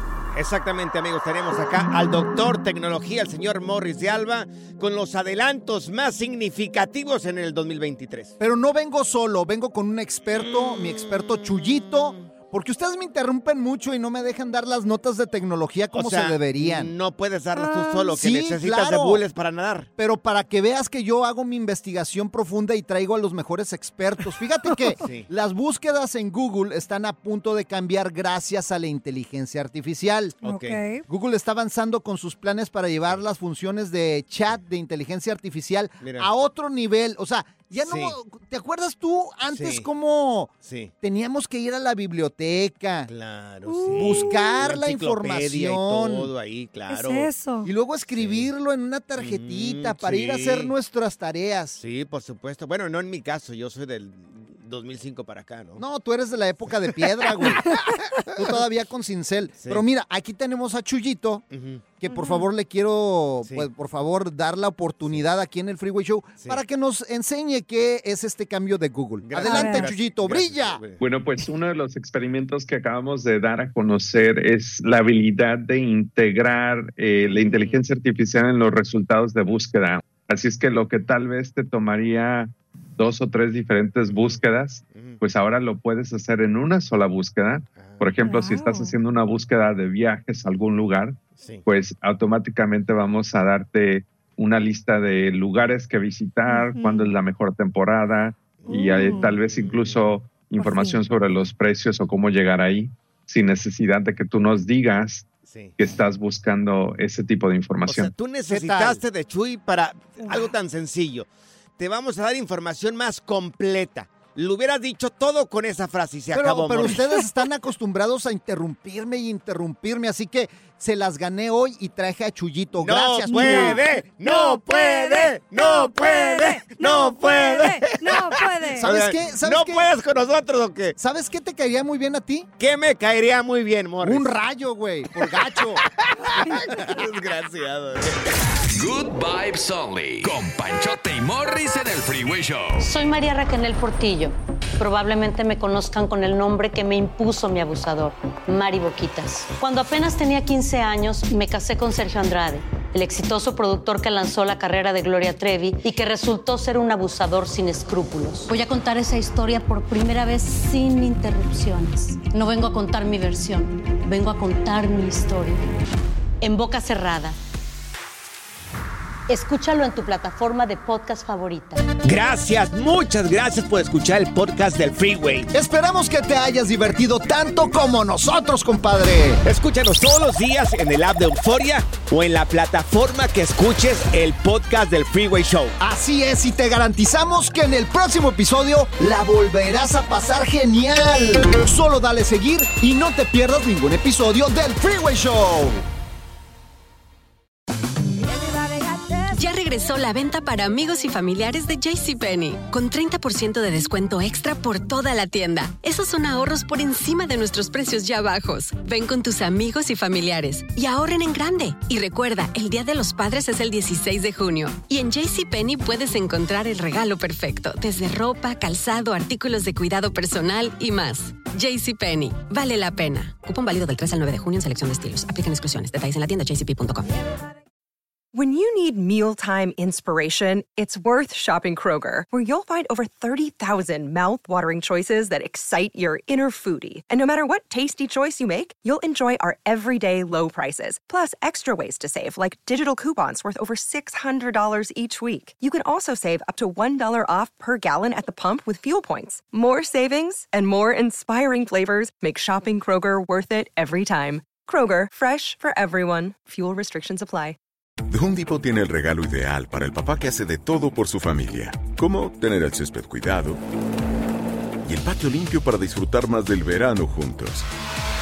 Exactamente, amigos. Tenemos acá al doctor tecnología, el señor Morris de Alba, con los adelantos más significativos en el 2023. Pero no vengo solo, vengo con un experto, mi experto Chuyito, porque ustedes me interrumpen mucho y no me dejan dar las notas de tecnología como O sea, se deberían. No puedes darlas Ah, tú solo, que sí, necesitas claro. de bules para nadar. Pero para que veas que yo hago mi investigación profunda y traigo a los mejores expertos. Fíjate que Sí. las búsquedas en Google están a punto de cambiar gracias a la inteligencia artificial. Ok. Google está avanzando con sus planes para llevar las funciones de chat de inteligencia artificial Mira. a otro nivel. O sea, ya no. Sí. ¿Te acuerdas tú antes Sí. cómo Sí. teníamos que ir a la biblioteca? Claro, sí. sí. Buscar la enciclopedia y información. todo ahí, claro. eso? Y luego escribirlo en una tarjetita para ir a hacer nuestras tareas. Sí, por supuesto. Bueno, no en mi caso, yo soy del 2005 para acá, ¿no? No, tú eres de la época de piedra, güey. tú todavía con cincel. Sí. Pero mira, aquí tenemos a Chuyito, que por favor le quiero, Sí. pues, por favor, dar la oportunidad aquí en el Freeway Show Sí. para que nos enseñe qué es este cambio de Google. Gracias. Adelante, Gracias. Chuyito, Gracias, brilla. Bueno, pues uno de los experimentos que acabamos de dar a conocer es la habilidad de integrar eh, la inteligencia artificial en los resultados de búsqueda. Así es que lo que tal vez te tomaría dos o tres diferentes búsquedas, pues ahora lo puedes hacer en una sola búsqueda. Por ejemplo, si estás haciendo una búsqueda de viajes a algún lugar, pues automáticamente vamos a darte una lista de lugares que visitar, cuándo es la mejor temporada y eh, tal vez incluso información sobre los precios o cómo llegar ahí sin necesidad de que tú nos digas que estás buscando ese tipo de información. O sea, tú necesitaste de Chuy para algo tan sencillo. Te vamos a dar información más completa. Lo hubieras dicho todo con esa frase y se pero, acabó. Pero ustedes están acostumbrados a interrumpirme y interrumpirme, así que se las gané hoy y traje a Chuyito. No Gracias, puede, Chuy. no puede, no puede, no puede. No puede. ¿Sabes qué? ¿Sabes ¿No qué? puedes con nosotros o qué? ¿Sabes qué te caería muy bien a ti? ¿Qué me caería muy bien, Morris? Un rayo, güey, por gacho. Desgraciado. Good Vibes Only. Con Panchote y Morris en el Freeway Show. Soy María Raquel Portillo. Probablemente me conozcan con el nombre que me impuso mi abusador, Mari Boquitas. Cuando apenas tenía 15 años, me casé con Sergio Andrade, el exitoso productor que lanzó la carrera de Gloria Trevi y que resultó ser un abusador sin escrúpulos. Voy a contar esa historia por primera vez sin interrupciones. No vengo a contar mi versión, vengo a contar mi historia. En boca cerrada. Escúchalo en tu plataforma de podcast favorita. Gracias, muchas gracias por escuchar el podcast del Freeway. Esperamos que te hayas divertido tanto como nosotros, compadre. Escúchanos todos los días en el app de Euforia o en la plataforma que escuches el podcast del Freeway Show. Así es, y te garantizamos que en el próximo episodio la volverás a pasar genial. Solo dale seguir y no te pierdas ningún episodio del Freeway Show. Ya regresó la venta para amigos y familiares de JCPenney, con 30% de descuento extra por toda la tienda. Esos son ahorros por encima de nuestros precios ya bajos. Ven con tus amigos y familiares y ahorren en grande. Y recuerda, el Día de los Padres es el 16 de junio. Y en JCPenney puedes encontrar el regalo perfecto, desde ropa, calzado, artículos de cuidado personal y más. JCPenney, vale la pena. Cupón válido del 3 al 9 de junio en selección de estilos. Aplican exclusiones. Detalles en la tienda jcp.com. When you need mealtime inspiration, it's worth shopping Kroger, where you'll find over 30,000 mouth-watering choices that excite your inner foodie. And no matter what tasty choice you make, you'll enjoy our everyday low prices, plus extra ways to save, like digital coupons worth over $600 each week. You can also save up to $1 off per gallon at the pump with fuel points. More savings and more inspiring flavors make shopping Kroger worth it every time. Kroger, fresh for everyone. Fuel restrictions apply. The Home Depot tiene el regalo ideal para el papá que hace de todo por su familia, como tener el césped cuidado y el patio limpio para disfrutar más del verano juntos.